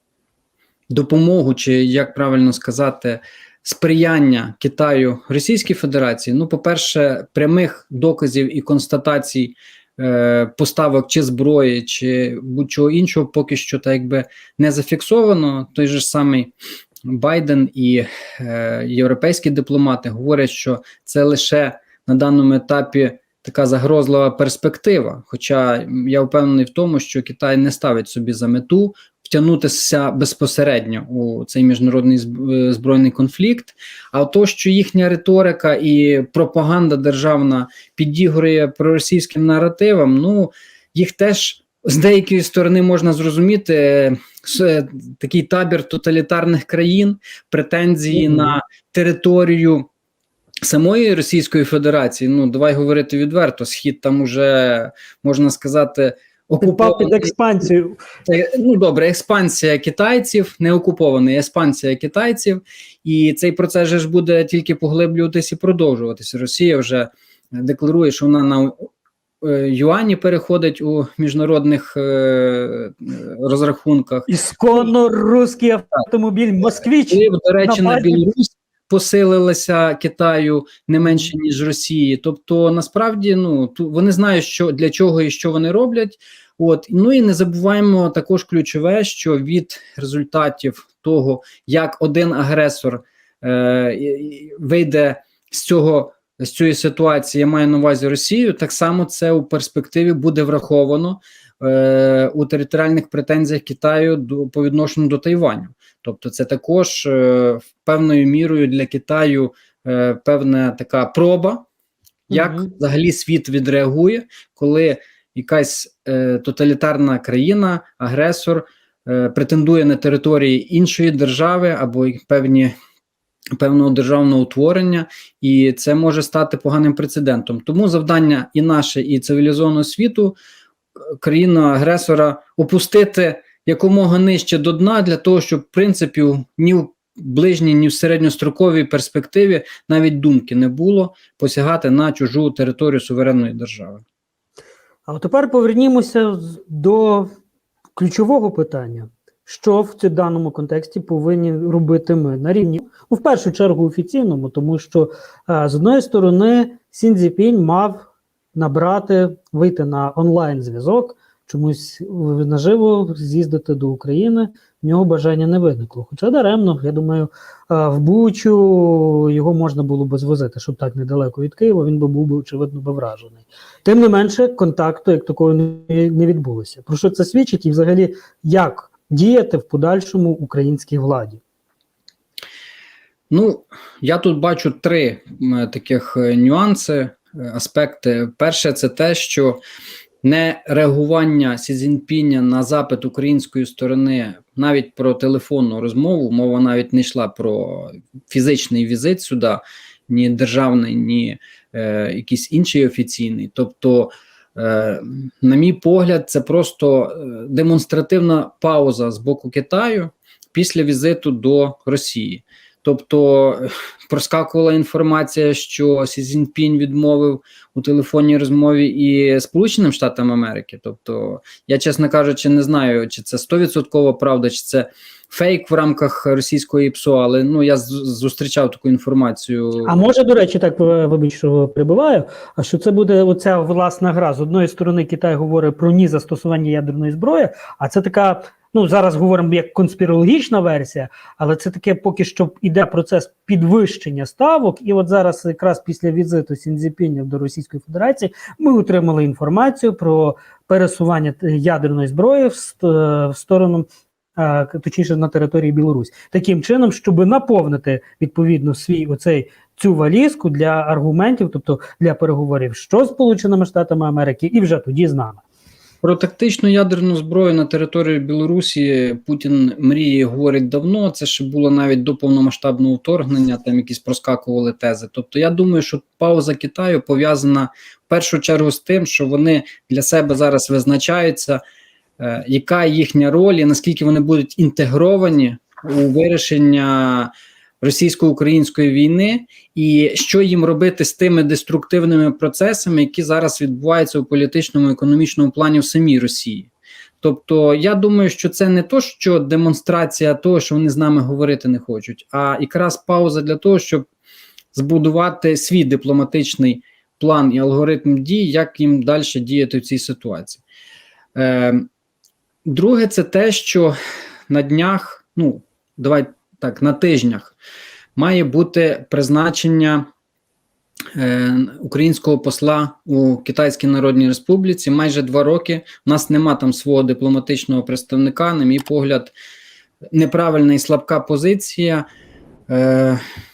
допомогу, чи як правильно сказати, сприяння Китаю Російській Федерації, ну, по-перше, прямих доказів і констатацій е, поставок чи зброї, чи будь-чого іншого, поки що так якби не зафіксовано. Той же самий Байден і е, європейські дипломати говорять, що це лише на даному етапі така загрозлива перспектива. Хоча я впевнений в тому, що Китай не ставить собі за мету втягнутися безпосередньо у цей міжнародний збройний конфлікт. А то, що їхня риторика і пропаганда державна підігрує проросійським наративам, ну їх теж. З деякої сторони можна зрозуміти е, такий табір тоталітарних країн, претензії Мгм. на територію самої Російської Федерації. Ну, давай говорити відверто, схід там уже можна сказати. Підпав під експансію. Ну добре, експансія китайців, не окупований, експансія китайців, і цей процес же ж буде тільки поглиблюватись і продовжуватися. Росія вже декларує, що вона на е, юані переходить у міжнародних е, розрахунках. Ісконно русський автомобіль Москвіч. І, до речі, на. Білорусь посилилася Китаю не менше ніж Росії. Тобто, насправді, ну вони знають, що для чого і що вони роблять. От ну і не забуваємо також ключове, що від результатів того, як один агресор е, вийде з цього. З цієї ситуації я маю на увазі Росію. Так само це у перспективі буде враховано е, у територіальних претензіях Китаю до по відношенню до Тайваню. Тобто, це також е, певною мірою для Китаю е, певна така проба, як Мгм. взагалі світ відреагує, коли якась е, тоталітарна країна, агресор претендує на території іншої держави або певні. Певного державного утворення, і це може стати поганим прецедентом. Тому завдання і наше, і цивілізованого світу е, країна-агресора опустити якомога нижче до дна для того, щоб в принципі ні в ближній, ні в середньостроковій перспективі навіть думки не було посягати на чужу територію суверенної держави. А тепер повернімося до ключового питання. Що в цьому даному контексті повинні робити ми на рівні, ну, в першу чергу офіційному, тому що е, з одної сторони Сін Цзіпінь мав набрати, вийти на онлайн зв'язок, чомусь наживо з'їздити до України. В нього бажання не виникло. Хоча даремно, я думаю, е, в Бучу його можна було би звозити, щоб так недалеко від Києва, він би був би очевидно би вражений. Тим не менше, контакту як такого не, відбулося. Про що це свідчить, і взагалі як діяти в подальшому українській владі? Ну, я тут бачу три таких е, нюанси, е, аспекти. Перше, це те, що не реагування Сі Цзіньпіня на запит української сторони навіть про телефонну розмову, мова навіть не йшла про фізичний візит сюди, ні державний, ні е, якийсь інший офіційний. Тобто, е, на мій погляд, це просто е, демонстративна пауза з боку Китаю після візиту до Росії. Тобто проскакувала інформація, що Сі Цзіньпінь відмовив у телефонній розмові і Сполученим Штатам Америки. Тобто, я, чесно кажучи, не знаю, чи це 100% правда, чи це фейк в рамках російської ПСО, але ну я зустрічав таку інформацію. А може, до речі, так е, вибач, що прибиваю. А що це буде оця власна гра? З одної сторони, Китай говорить про ні застосування ядерної зброї, а це така. Ну, зараз говоримо як конспірологічна версія, але це таке поки що іде процес підвищення ставок. І от зараз, якраз після візиту Сінзіпіння до Російської Федерації, ми отримали інформацію про пересування ядерної зброї в, сторону, точніше на території Білорусі, таким чином, щоб наповнити відповідно свій оцей цю валізку для аргументів, тобто для переговорів, що з Сполученими Штатами Америки, і вже тоді з нами. Про тактичну ядерну зброю на території Білорусі Путін мріє говорить давно. Це ще було навіть до повномасштабного вторгнення, там якісь проскакували тези. Тобто, я думаю, що пауза Китаю пов'язана в першу чергу з тим, що вони для себе зараз визначаються, е, яка їхня роль і наскільки вони будуть інтегровані у вирішення російсько-української війни, і що їм робити з тими деструктивними процесами, які зараз відбуваються у політичному економічному плані в самій Росії. Тобто, я думаю, що це не то, що демонстрація того, що вони з нами говорити не хочуть, а якраз пауза для того, щоб збудувати свій дипломатичний план і алгоритм дій, як їм далі діяти в цій ситуації. Е, Друге, це те, що на днях, ну, давай так, на тижнях має бути призначення е, українського посла у Китайській Народній Республіці. Майже два роки. У нас нема там свого дипломатичного представника. На мій погляд, неправильна і слабка позиція. Е,